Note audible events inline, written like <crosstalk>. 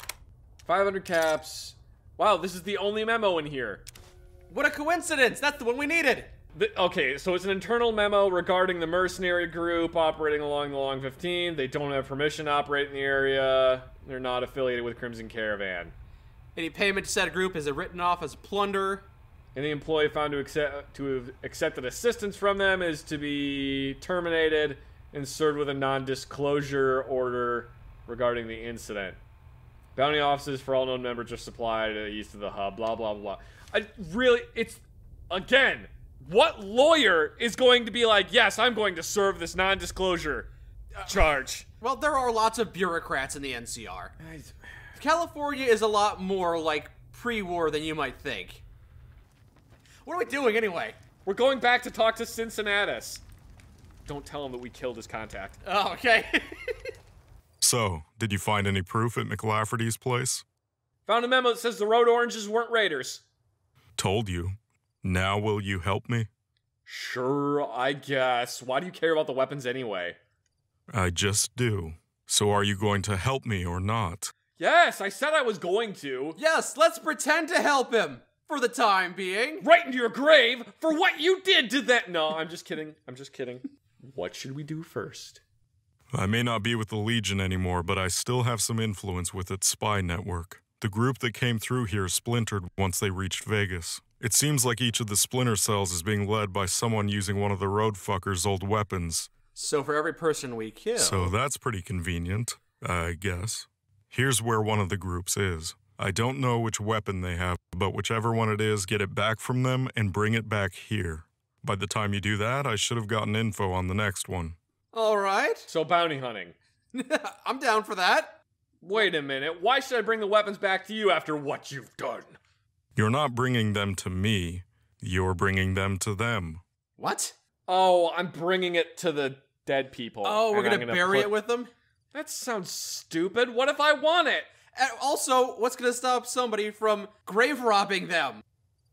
500 caps. Wow, this is the only memo in here. What a coincidence! That's the one we needed. The- okay, so it's an internal memo regarding the mercenary group operating along the Long 15. They don't have permission to operate in the area. They're not affiliated with Crimson Caravan. Any payment to said group is written off as plunder. Any employee found to accept to have accepted assistance from them is to be terminated and served with a non-disclosure order regarding the incident. Bounty offices for all known members are supplied east of the hub. Blah blah blah. I really, it's again, what lawyer is going to be like? Yes, I'm going to serve this non-disclosure charge. Well, there are lots of bureaucrats in the NCR. California is a lot more like pre-war than you might think. What are we doing anyway? We're going back to talk to Cincinnatus. Don't tell him that we killed his contact. Oh, okay. <laughs> So, did you find any proof at McLafferty's place? Found a memo that says the Road Oranges weren't raiders. Told you. Now will you help me? Sure, I guess. Why do you care about the weapons anyway? I just do. So are you going to help me or not? Yes, I said I was going to. yes, let's pretend to help him for the time being. Right into your grave for what you did to that. No, I'm just kidding. I'm just kidding. What should we do first? I may not be with the Legion anymore, but I still have some influence with its spy network. The group that came through here splintered once they reached Vegas. It seems like each of the splinter cells is being led by someone using one of the road fuckers' old weapons. So for every person we kill. So that's pretty convenient, I guess. Here's where one of the groups is. I don't know which weapon they have, but whichever one it is, get it back from them and bring it back here. By the time you do that, I should have gotten info on the next one. All right. So bounty hunting. <laughs> I'm down for that. Wait a minute. Why should I bring the weapons back to you after what you've done? You're not bringing them to me, you're bringing them to them. What? Oh, I'm bringing it to the dead people. Oh, we're and I'm gonna, bury put- it with them? That sounds stupid. What if I want it? And also, what's gonna stop somebody from grave robbing them?